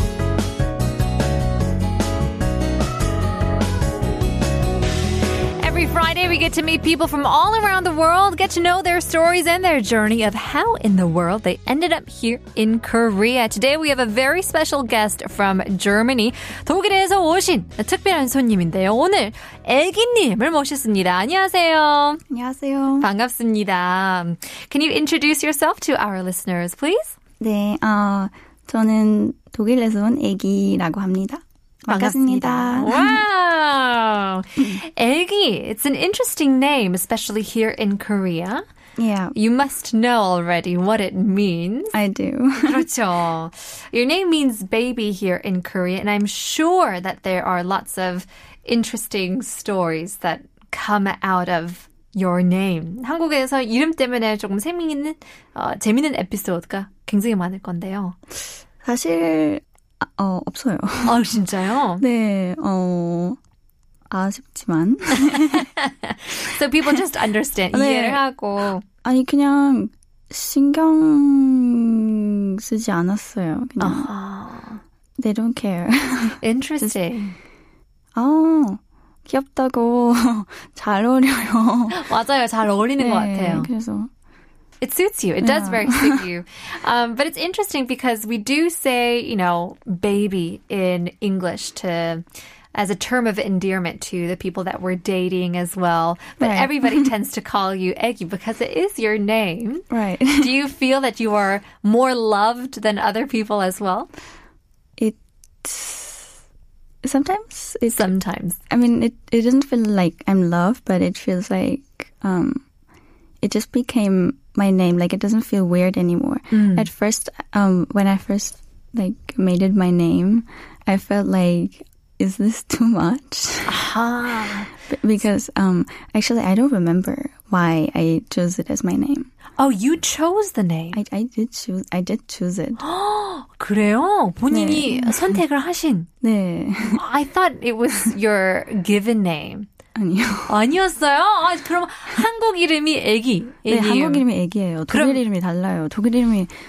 Every Friday, we get to meet people from all around the world, get to know their stories and their journey of how in the world they ended up here in Korea. Today, we have a very special guest from Germany. 독일에서 오신 특별한 손님인데요. 오늘 애기님을 모셨습니다. 안녕하세요. 안녕하세요. 반갑습니다. Can you introduce yourself to our listeners, please? 네, 어, 저는 독일에서 온 애기라고 합니다. 반갑습니다. Wow. 애기, it's an interesting name, especially here in Korea. Yeah, You must know already what it means. I do. 그렇죠. Your name means baby here in Korea, and I'm sure that there are lots of interesting stories that come out of your name. 한국에서 이름 때문에 조금 재미있는 어, 재미있는 에피소드가 굉장히 많을 건데요. 사실 아, 어, 없어요. 아 진짜요? 네, 어, 아쉽지만 So people just understand 네. 이해를 하고 아니 그냥 신경 쓰지 않았어요. 그냥 아하. they don't care. Interesting. 아, 귀엽다고 잘 어울려요. 맞아요. 잘 어울리는 것 네, 같아요. 그래서 It suits you. It does Yeah. very suit you. Um, but it's interesting because we do say, you know, baby in English to as a term of endearment to the people that we're dating as well. But Right. everybody tends to call you Eggy because it is your name. right. Do you feel that you are more loved than other people as well? It sometimes it Sometimes. I mean, it, it doesn't feel like I'm loved, but it feels like um, it just became my name. Like it doesn't feel weird anymore. Mm. At first, um, when I first like made it my name, I felt like, is this too much? Ah. B- because um, actually, I don't remember why I chose it as my name. Oh, you chose the name. I, I did choose. I did choose it. 그래요? 본인이 선택을 하신. 네, I thought it was your given name. 아니요. 아니었어요. 아, 그럼 한국 이름이 애기. 네, 한국 애기예요. 이름이 애기예요. 독일 그럼- 이름이 달라요. 독일 이름이